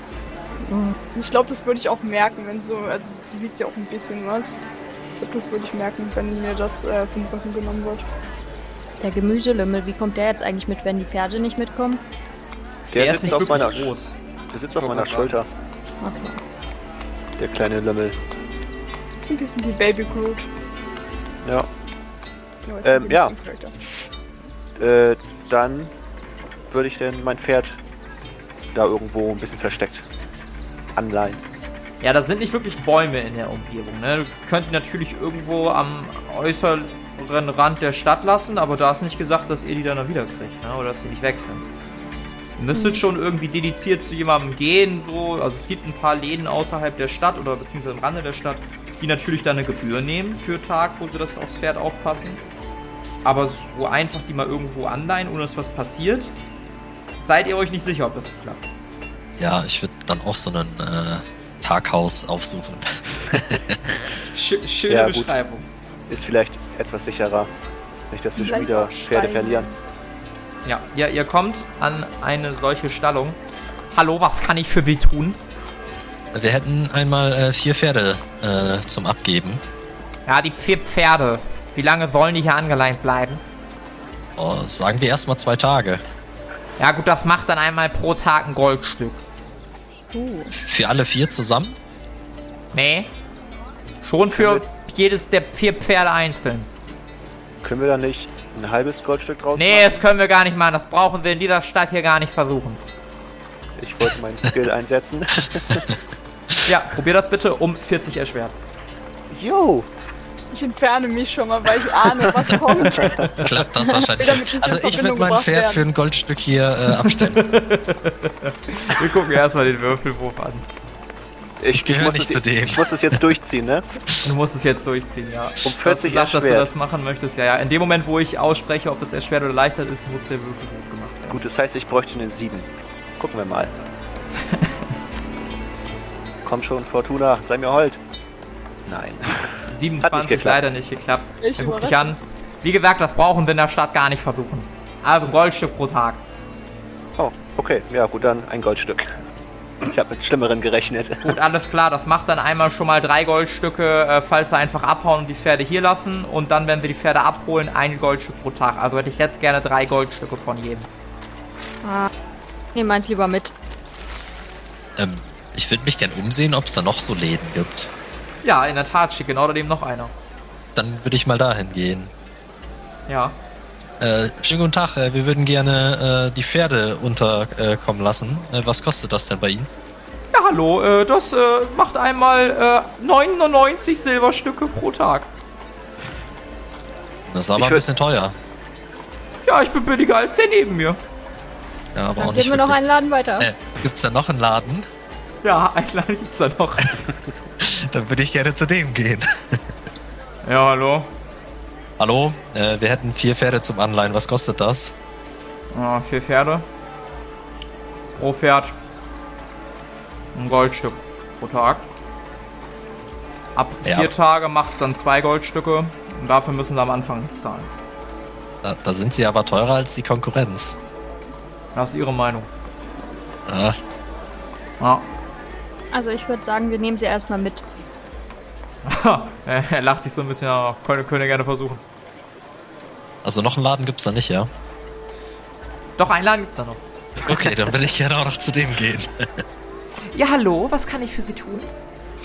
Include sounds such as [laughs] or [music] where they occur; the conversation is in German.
ich glaube, das würde ich auch merken, wenn so, also das wiegt ja auch ein bisschen was. Ich glaube, das würde ich merken, wenn mir das äh, vom Rücken genommen wird. Der Gemüselümmel, wie kommt der jetzt eigentlich mit, wenn die Pferde nicht mitkommen? Der, ist sitzt nicht auf meiner, groß. der sitzt auf meiner. Schulter, Okay. der kleine Lümmel. So ein bisschen wie Baby Groot. Ja. Ja, jetzt Ähm, ja. Äh, dann würde ich denn mein Pferd da irgendwo ein bisschen versteckt anleihen. Ja, da sind nicht wirklich Bäume in der Umgebung. Ne? Du könnt ihn natürlich irgendwo am äußeren Rand der Stadt lassen, aber da ist nicht gesagt, dass ihr die dann noch wiederkriegt, ne? oder dass sie nicht weg sind. Ihr müsstet schon irgendwie dediziert zu jemandem gehen, so. Also es gibt ein paar Läden außerhalb der Stadt oder beziehungsweise am Rande der Stadt, die natürlich dann eine Gebühr nehmen für Tag, wo sie das aufs Pferd aufpassen. Aber so einfach die mal irgendwo anleihen, ohne dass was passiert, seid ihr euch nicht sicher, ob das klappt. Ja, ich würde dann auch so einen äh, Parkhaus aufsuchen. [laughs] Sch schöne Ja, gut. Beschreibung. Ist vielleicht etwas sicherer. Nicht, dass wir schon Vielleicht wieder auch Pferde verlieren. Ja, ihr, ihr kommt an eine solche Stallung. Hallo, was kann ich für Sie tun? Wir hätten einmal äh, vier Pferde äh, zum Abgeben. Ja, die vier Pferde. Wie lange sollen die hier angeleint bleiben? Oh, sagen wir erstmal zwei Tage. Ja gut, das macht dann einmal pro Tag ein Goldstück. Uh, Für alle vier zusammen? Nee. Schon für jedes der vier Pferde einzeln. Können wir da nicht ein halbes Goldstück draus Nee, das können wir gar nicht machen. Das brauchen wir in dieser Stadt hier gar nicht versuchen. Ich wollte meinen Skill einsetzen. Ja, probier das bitte um 40 erschwert. Yo! Ich entferne mich schon mal, weil ich ahne, was kommt. [laughs] Klappt das wahrscheinlich. Also ich würde mein Pferd werden. für ein Goldstück hier äh, abstellen. [laughs] Wir gucken erstmal den Würfelwurf an. Ich, gehöre muss nicht das, zu dem. Ich muss das jetzt durchziehen, ne? Du musst es jetzt durchziehen, ja. Um Du hast 40 gesagt, dass du das machen möchtest. Ja, ja. In dem Moment, wo ich ausspreche, ob es erschwert oder leichter ist, muss der Würfelwurf gemacht werden. Gut, das heißt, ich bräuchte eine 7. Gucken wir mal. [laughs] Komm schon, Fortuna, sei mir hold. Nein. 27 geklappt. leider nicht geklappt. Ich guckt dich an. Wie gesagt, das brauchen wir in der Stadt gar nicht versuchen. Also ein Goldstück pro Tag. Oh, okay. Ja, gut, dann ein Goldstück. Ich habe mit Schlimmeren gerechnet. Gut, alles klar. Das macht dann einmal schon mal drei Goldstücke, äh, falls wir einfach abhauen und die Pferde hier lassen. Und dann, wenn wir die Pferde abholen, ein Goldstück pro Tag. Also hätte ich jetzt gerne drei Goldstücke von jedem. ah, nehmen meins lieber mit. ähm, ich würde mich gern umsehen, ob es da noch so Läden gibt. Ja, in der Tat, steht genau daneben noch einer. Dann würde ich mal dahin gehen. Ja. Äh, schönen guten Tag, äh, wir würden gerne äh, die Pferde unterkommen äh, lassen. Äh, was kostet das denn bei Ihnen? Ja, hallo. Äh, das äh, macht einmal äh, 99 Silberstücke pro Tag. Das ist aber Ich ein bisschen teuer. Ja, ich bin billiger als der neben mir. Ja, aber Dann auch nicht gehen wir noch wirklich. einen Laden weiter. Äh, gibt's da noch einen Laden? Ja, [laughs] ein kleiner gibt's da noch. [laughs] Dann würde ich gerne zu dem gehen. [laughs] ja, hallo. Hallo, äh, wir hätten vier Pferde zum Anleihen. Was kostet das? Ja, vier Pferde. Pro Pferd. Ein Goldstück pro Tag. Ab Ja. vier Tage macht's dann zwei Goldstücke. Und dafür müssen sie am Anfang nicht zahlen. Da, da sind sie aber teurer als die Konkurrenz. Das ist ihre Meinung. Ah, Ja. Also ich würde sagen, wir nehmen sie erstmal mit. [laughs] er lacht sich so ein bisschen, ja, könnt, könnt ihr gerne versuchen. also noch einen Laden gibt's da nicht, ja? Doch, einen Laden gibt's da noch. Okay, dann will ich gerne auch noch zu dem gehen. [laughs] Ja, hallo, was kann ich für Sie tun?